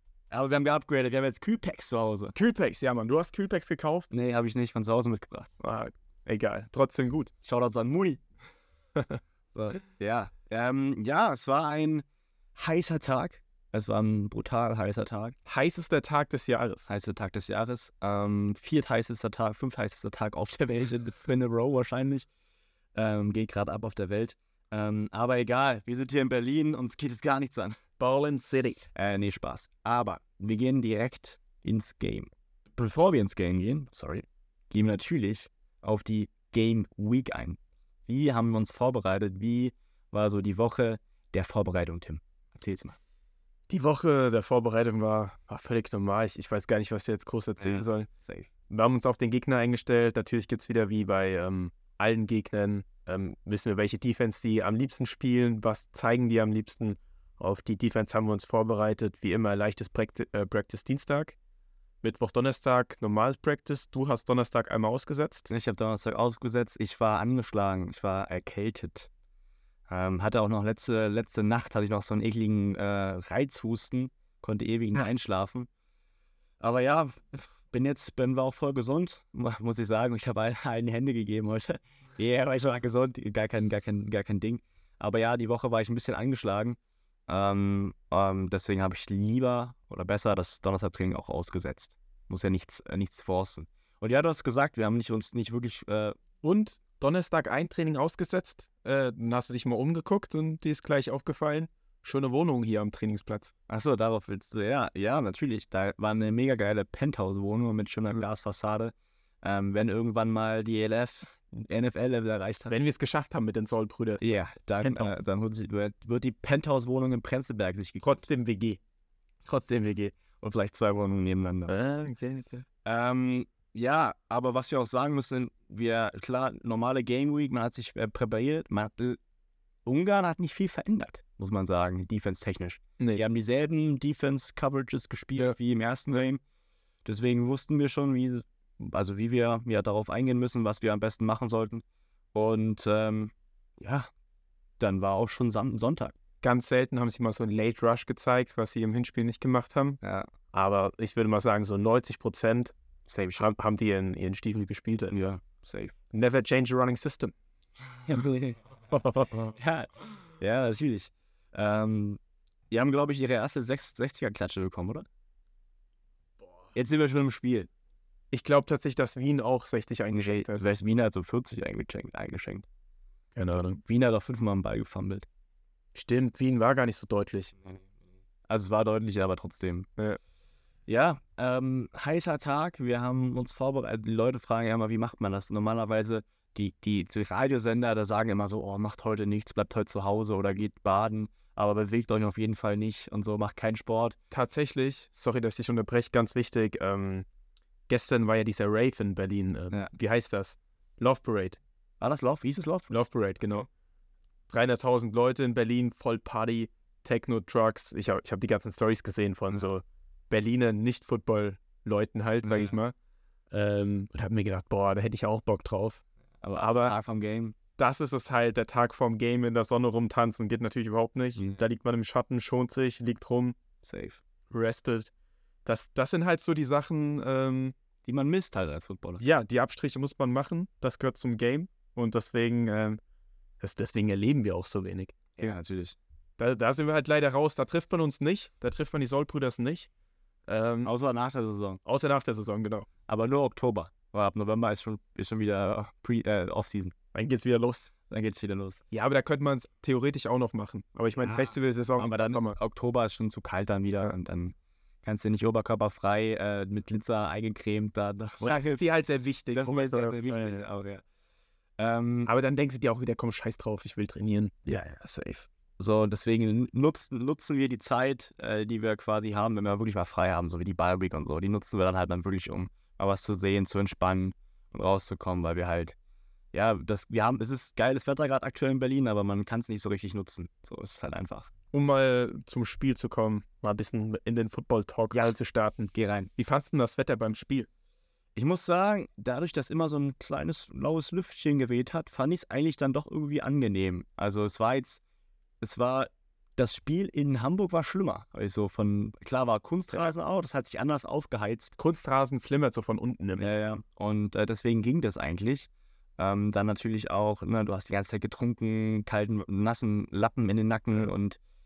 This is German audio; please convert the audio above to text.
Aber wir haben geupgradet, wir haben jetzt Kühlpacks zu Hause. Kühlpacks. Ja, Mann, du hast Kühlpacks gekauft? Nee, habe ich nicht von zu Hause mitgebracht. Ah, egal, trotzdem gut. Shoutouts an Muni. so, ja. Ähm, ja, es war ein heißer Tag. Es war ein brutal heißer Tag. Heißester Tag des Jahres. heißester Tag des Jahres. Ähm, viertheißester Tag, fünftheißester Tag auf der Welt in, in a row wahrscheinlich. Ähm, geht gerade ab auf der Welt. Ähm, aber egal, wir sind hier in Berlin, uns geht es gar nichts an. Berlin City. Äh, nee, Spaß. Aber wir gehen direkt ins Game. Bevor wir ins Game gehen, sorry, gehen wir natürlich auf die Game Week ein. Wie haben wir uns vorbereitet? Wie war so die Woche der Vorbereitung, Tim? Erzähl's mal. Die Woche der Vorbereitung war, war völlig normal. Ich, ich weiß gar nicht, was ich jetzt groß erzählen Ja. soll. Safe. Wir haben uns auf den Gegner eingestellt. Natürlich gibt es wieder wie bei ähm, allen Gegnern, ähm, wissen wir, welche Defense die am liebsten spielen, was zeigen die am liebsten. Auf die Defense haben wir uns vorbereitet. Wie immer, leichtes Prakt äh, Practice Dienstag. Mittwoch, Donnerstag, normales Practice. Du hast Donnerstag einmal ausgesetzt. Ich habe Donnerstag ausgesetzt. Ich war angeschlagen. Ich war erkältet. Ähm, hatte auch noch letzte, letzte Nacht hatte ich noch so einen ekligen äh, Reizhusten. Konnte ewig nicht einschlafen. Aber ja, bin jetzt bin wir auch voll gesund, mu- muss ich sagen. Ich habe allen, allen Hände gegeben heute. Ja, yeah, ich war gesund. Gar kein, gar, kein, gar kein Ding. Aber ja, die Woche war ich ein bisschen angeschlagen. Ähm, ähm, deswegen habe ich lieber oder besser das Donnerstagtraining auch ausgesetzt. Muss ja nichts, äh, nichts forcen. Und ja, du hast gesagt, wir haben nicht, uns nicht wirklich äh, Und Donnerstag ein Training ausgesetzt. Äh, dann hast du dich mal umgeguckt und dir ist gleich aufgefallen. Schöne Wohnung hier am Trainingsplatz. Achso, darauf willst du, ja, ja, natürlich. Da war eine mega geile Penthouse-Wohnung mit schöner Glasfassade. Ähm, wenn irgendwann mal die ELF NFL-Level erreicht hat. Wenn wir es geschafft haben mit den Soul-Brüdern. Ja, dann, Penthouse. äh, dann wird, sie- wird wird die Penthouse-Wohnung in Prenzlberg sich gekauft. Trotzdem WG. Trotzdem WG. Und vielleicht zwei Wohnungen nebeneinander. Ähm, ja, aber was wir auch sagen müssen, wir, klar, normale Game Week, man hat sich äh, präpariert. Man hat, Ungarn hat nicht viel verändert, muss man sagen, defense-technisch. Nee. Die haben dieselben Defense-Coverages gespielt Ja. wie im ersten Game. Deswegen wussten wir schon, wie, also wie wir ja, darauf eingehen müssen, was wir am besten machen sollten. Und ähm, ja, dann war auch schon Sam Sonntag. Ganz selten haben sie mal so einen Late Rush gezeigt, was sie im Hinspiel nicht gemacht haben. Ja, Aber ich würde mal sagen, so 90 Prozent safe schon. haben, haben die in ihren Stiefel gespielt. Ja, safe. Never change a running system. ja, ja, natürlich. Ähm, die haben, glaube ich, ihre erste 60er-Klatsche bekommen, oder? Jetzt sind wir schon im Spiel. Ich glaube tatsächlich, dass Wien auch 60 eingeschickt hat. Vielleicht Wiener hat so 40 eingeschenkt. eingeschenkt. Keine Ahnung. Wiener hat doch fünfmal am Ball gefummelt. Stimmt, Wien war gar nicht so deutlich. Also es war deutlich, aber trotzdem. Ja. Ja, ähm, heißer Tag. Wir haben uns vorbereitet. Die Leute fragen ja immer, wie macht man das? Normalerweise die, die, die Radiosender, da sagen immer so, oh, macht heute nichts, bleibt heute zu Hause oder geht baden, aber bewegt euch auf jeden Fall nicht und so, macht keinen Sport. Tatsächlich, sorry, dass ich dich unterbreche, ganz wichtig. Ähm, gestern war ja dieser Rave in Berlin. Ähm, Ja. Wie heißt das? Love Parade. War das Lauf? Wie hieß es Lauf? Love Parade, genau. 300.000 Leute in Berlin, voll Party, Techno-Trucks. Ich habe ich hab die ganzen Stories gesehen von so Berliner Nicht-Football-Leuten halt, sage ich Ja. mal. Ähm, und habe mir gedacht, boah, da hätte ich auch Bock drauf. Aber, Aber- Tag vom Game. Das ist es halt, der Tag vorm Game in der Sonne rumtanzen, geht natürlich überhaupt nicht. Mhm. Da liegt man im Schatten, schont sich, liegt rum, Safe. restet. Das, das sind halt so die Sachen, ähm, Die man misst halt als Footballer. ja, die Abstriche muss man machen. Das gehört zum Game. Und deswegen, ähm, das, deswegen erleben wir auch so wenig. Ja, natürlich. Da, da sind wir halt leider raus. Da trifft man uns nicht. Da trifft man die Soul-Brüders nicht. Ähm, Außer nach der Saison. außer nach der Saison, genau. Aber nur Oktober. Weil ab November ist schon, ist schon wieder Pre- äh, Off-Season. Dann geht's wieder los. Dann geht's wieder los. Ja, aber da könnte man es theoretisch auch noch machen. Aber ich meine, Ja, Festivalsaison Ah, Aber ist dann im Sommer. ist Oktober ist schon zu kalt dann wieder Ja. und dann kannst du nicht oberkörperfrei äh, mit Glitzer eingecremt da. da- Das ist dir halt sehr wichtig. das ist sehr, sehr Ja. wichtig. Auch, ja. ähm, Aber dann denkst du dir auch wieder, komm, scheiß drauf, ich will trainieren. Ja, ja, safe. so, deswegen nutzen, nutzen wir die Zeit, äh, die wir quasi haben, wenn wir wirklich mal frei haben, so wie die Bye Week und so. Die nutzen wir dann halt dann wirklich, um mal was zu sehen, zu entspannen und rauszukommen, weil wir halt, ja, das, wir haben, es ist geiles Wetter gerade aktuell in Berlin, aber man kann es nicht so richtig nutzen. So ist es halt einfach. um mal zum Spiel zu kommen, mal ein bisschen in den Football-Talk Ja. zu starten. Geh rein. Wie fandst du denn das Wetter beim Spiel? Ich muss sagen, dadurch, dass immer so ein kleines laues Lüftchen geweht hat, fand ich es eigentlich dann doch irgendwie angenehm. Also es war jetzt, es war, das Spiel in Hamburg war schlimmer. Also von, klar war Kunstrasen auch, das hat sich anders aufgeheizt. Kunstrasen flimmert so von unten im Ja, ja. Und äh, deswegen ging das eigentlich. Ähm, dann natürlich auch, ne, du hast die ganze Zeit getrunken, kalten, nassen Lappen in den Nacken und,